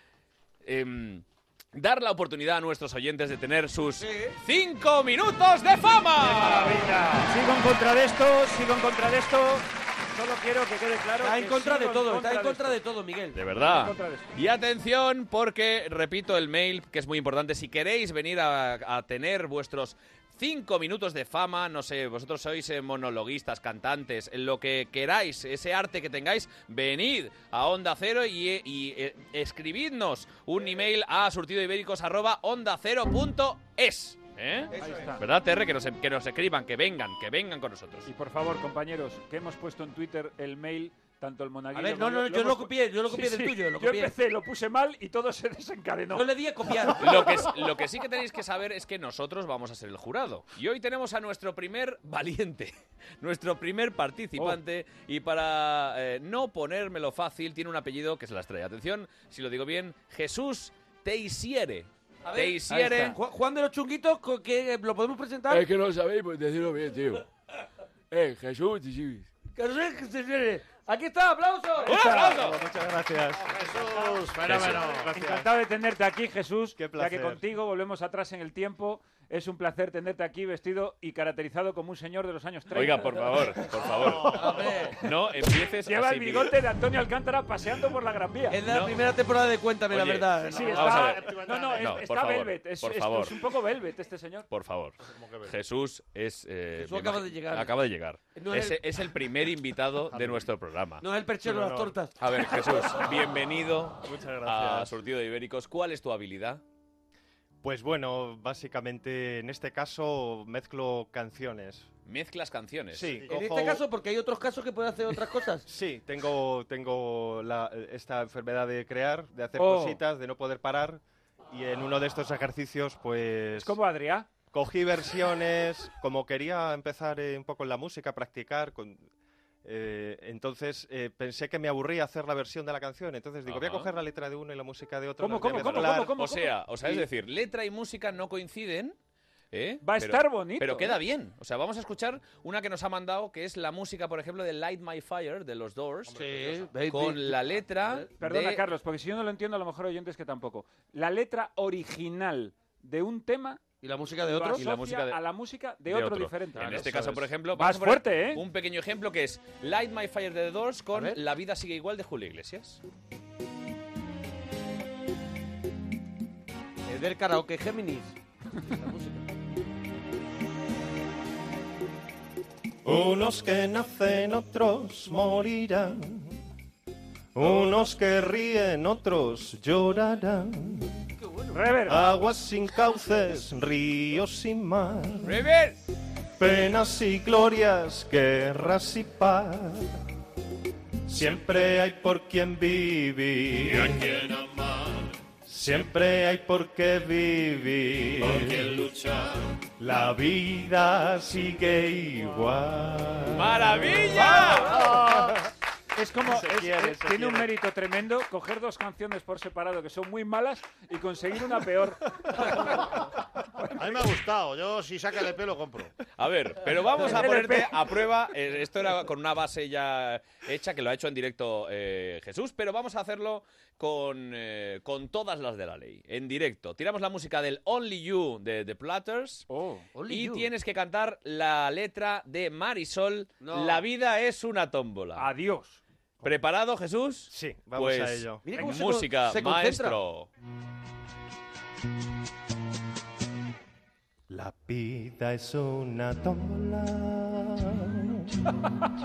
em, dar la oportunidad a nuestros oyentes de tener sus cinco minutos de fama. Sigo en contra de esto, sigo en contra de esto. Solo quiero que quede claro. Está en que contra sigo de todo, está en esto. contra de todo, Miguel. De En verdad. contra de esto. Y atención porque, repito el mail, que es muy importante, si queréis venir a, a tener vuestros cinco minutos de fama, no sé, vosotros sois eh, monologuistas, cantantes, en lo que queráis, ese arte que tengáis, venid a Onda Cero y, eh, y, eh, escribidnos un email a surtidoibéricos.onda0.es. ¿Eh? Eso es. ¿Verdad, Terre? Que nos, que nos escriban, que vengan, que vengan con nosotros. Y por favor, compañeros, que hemos puesto en Twitter el mail, tanto el monaguillo. A ver, como no, no, yo lo hemos- copié, yo lo copié del tuyo, lo copié. Yo empecé, lo puse mal y todo se desencadenó. No le di a copiar. Lo que, lo que sí que tenéis que saber es que nosotros vamos a ser el jurado. Y hoy tenemos a nuestro primer valiente, nuestro primer participante. Oh. Y para eh, no ponérmelo fácil, tiene un apellido que se las trae. Atención, si lo digo bien, Jesús Teisiere. A ver, ahí Teisiere. está. Ju- Juan de los Chunguitos, co- que eh, ¿lo podemos presentar? Es que no sabéis pues, decirlo bien, tío. Eh, Jesús, sí, sí. Que sí, que se viene. Aquí está, aplauso. Muchas gracias. Jesús, fenómeno. Encantado de tenerte aquí, Jesús. Ya placer. que contigo volvemos atrás en el tiempo. Es un placer tenerte aquí vestido y caracterizado como un señor de los años 30. Oiga, por favor, por favor. No empieces Lleva así, el Miguel. bigote de Antonio Alcántara paseando por la Gran Vía. Es la primera temporada de Cuéntame la Oye, verdad. sí, Sí, No, está, vamos a ver. No, no, es- No, por está favor, Velvet. Es, por es- favor. es un poco Velvet este señor. Por favor. Jesús es. eh, Jesús me acaba imagi- de llegar. Acaba de llegar. No es es, el- es el primer invitado de nuestro programa. No es el perchero de las tortas. A ver, Jesús, bienvenido Muchas a gracias. Surtido de Ibéricos. ¿Cuál es tu habilidad? Pues bueno, básicamente en este caso mezclo canciones. Mezclas canciones. Sí, En este caso, porque hay otros casos que pueden hacer otras cosas. Sí, tengo, tengo la- esta enfermedad de crear, de hacer Oh. cositas, de no poder parar. Y en uno de estos ejercicios, pues. como Adrián. Cogí versiones, como quería empezar eh, un poco en la música, practicar. Con, eh, entonces eh, pensé que me aburría hacer la versión de la canción. Entonces digo, voy a Ajá. coger la letra de uno y la música de otro. ¿Cómo, las voy a cómo, cómo, O mezclar. sea, o sea, es Y- decir, letra y música no coinciden. ¿eh? Va a estar bonito, Pero queda ¿eh? bien. O sea, vamos a escuchar una que nos ha mandado, que es la música, por ejemplo, de Light My Fire, de los Doors. con la letra. Perdona, de- Carlos, porque si yo no lo entiendo, a lo mejor oyentes que tampoco. La letra original de un tema. Y la música de lo otro. asocia Y la música de- a la música de, de otro, diferente. En este caso, por ejemplo, vamos Más a poner fuerte, ¿eh? Un pequeño ejemplo que es Light My Fire de The Doors con La vida sigue igual de Julio Iglesias. Es Eh, del karaoke Géminis. La música. Unos que nacen, otros morirán. Unos que ríen, otros llorarán. Aguas sin cauces, ríos sin mar. Penas y glorias, guerras y paz. Siempre hay por quien vivir. Siempre hay por qué vivir. luchar. La vida sigue igual. Es como. Se es- quiere, es- se tiene un quiere. mérito tremendo coger dos canciones por separado que son muy malas y conseguir una peor. A mí me ha gustado. Yo, si saca el EP, lo compro. A ver, pero vamos a ponerte a prueba. Eh, Esto era con una base ya hecha que lo ha hecho en directo eh, Jesús, pero vamos a hacerlo con, eh, con todas las de la ley, en directo. Tiramos la música del Only You de The Platters Only y You. tienes que cantar la letra de Marisol, No. La vida es una tómbola. Adiós. ¿Preparado, Jesús? Sí, vamos a pues, ello. Mira cómo se con- música, se concentra. maestro. La vida es una tómbola.